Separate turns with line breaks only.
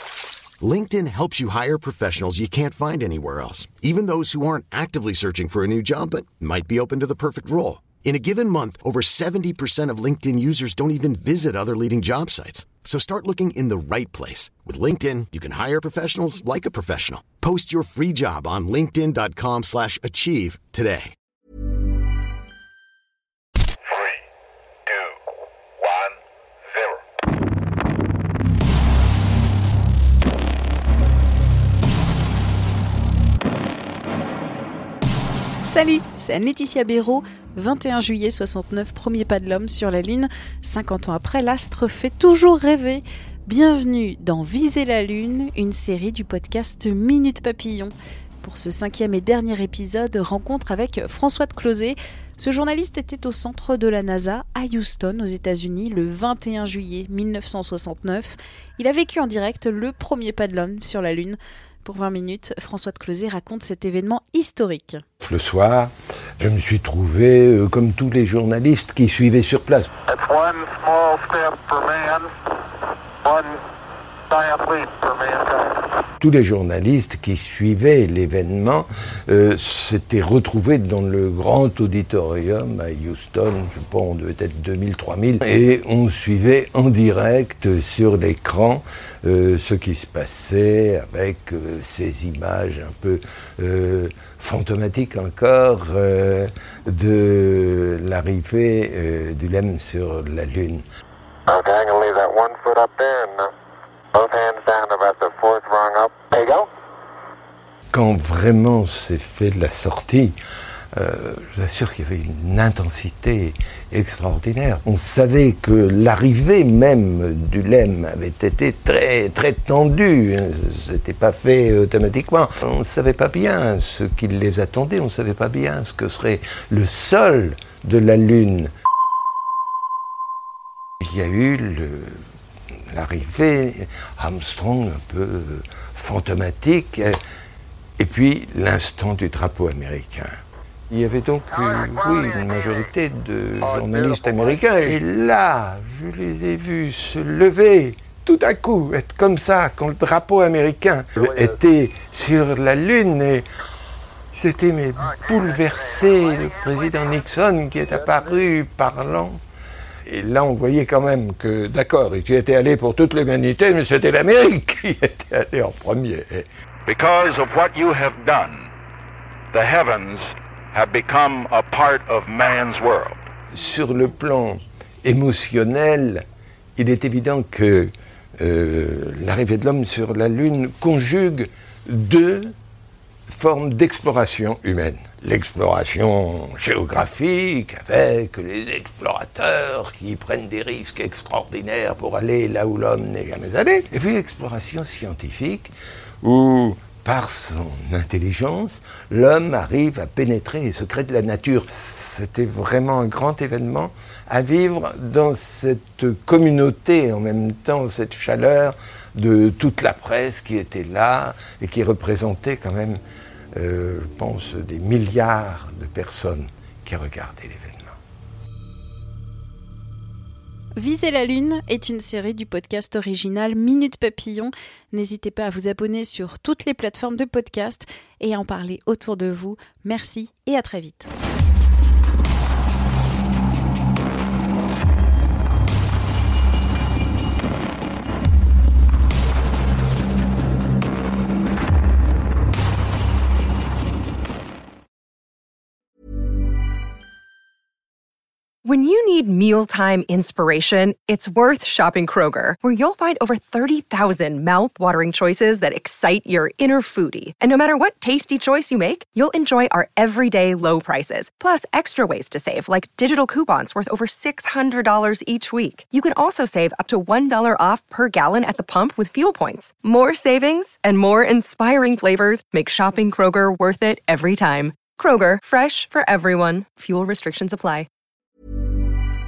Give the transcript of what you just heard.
LinkedIn helps you hire professionals you can't find anywhere else, even those who aren't actively searching for a new job but might be open to the perfect role. In a given month, over 70% of LinkedIn users don't even visit other leading job sites. So start looking in the right place. With LinkedIn, you can hire professionals like a professional. Post your free job on linkedin.com slash achieve today.
Salut, c'est Anne-Laetitia Béraud. 21 juillet 69, premier pas de l'homme sur la Lune. 50 ans après, l'astre fait toujours rêver. Bienvenue dans Viser la Lune, une série du podcast Minute Papillon. Pour ce cinquième et dernier épisode, rencontre avec François de Closet. Ce journaliste était au centre de la NASA à Houston, aux États-Unis, le 21 juillet 1969. Il a vécu en direct le premier pas de l'homme sur la Lune. Pour 20 minutes, François de Closet raconte cet événement historique.
Le soir, je me suis trouvé euh, comme tous les journalistes qui suivaient sur place.
It's one small step for man, one giant leap for mankind.
Tous les journalistes qui suivaient l'événement euh, s'étaient retrouvés dans le grand auditorium à Houston, je sais pas, on devait être 2000, 3000, et on suivait en direct sur l'écran euh, ce qui se passait avec euh, ces images un peu euh, fantomatiques encore euh, de l'arrivée euh, du LEM sur la Lune.
Okay, I'm gonna leave that one foot up there and both hands down about the fourth rung up.
Quand vraiment s'est fait la sortie, euh, je vous assure qu'il y avait une intensité extraordinaire. On savait que l'arrivée même du LEM avait été très, très tendue. C'était pas fait automatiquement. On ne savait pas bien ce qui les attendait. On ne savait pas bien ce que serait le sol de la Lune. Il y a eu l'arrivée Armstrong un peu fantomatique, euh, et puis l'instant du drapeau américain. Il y avait donc, oui, une majorité de journalistes américains, et là, je les ai vus se lever tout à coup, être comme ça, quand le drapeau américain était sur la Lune, et c'était mais bouleversé, le président Nixon qui est apparu parlant. Et là, on voyait quand même que, d'accord, tu étais allé pour toute l'humanité, mais c'était l'Amérique qui était allé en premier.
Because of what you have done, the heavens have become a part of man's world.
Sur le plan émotionnel, il est évident que euh, l'arrivée de l'homme sur la Lune conjugue deux formes d'exploration humaine. L'exploration géographique avec les explorateurs qui prennent des risques extraordinaires pour aller là où l'homme n'est jamais allé. Et puis l'exploration scientifique où par son intelligence, l'homme arrive à pénétrer les secrets de la nature. C'était vraiment un grand événement à vivre dans cette communauté, en même temps cette chaleur de toute la presse qui était là et qui représentait quand même, euh, je pense, des milliards de personnes qui regardaient l'événement.
Viser la Lune est une série du podcast original Minute Papillon. N'hésitez pas à vous abonner sur toutes les plateformes de podcast et à en parler autour de vous. Merci et à très vite.
When you need mealtime inspiration, it's worth shopping Kroger, where you'll find over 30,000 mouthwatering choices that excite your inner foodie. And no matter what tasty choice you make, you'll enjoy our everyday low prices, plus extra ways to save, like digital coupons worth over $600 each week. You can also save up to $1 off per gallon at the pump with fuel points. More savings and more inspiring flavors make shopping Kroger worth it every time. Kroger, fresh for everyone. Fuel restrictions apply.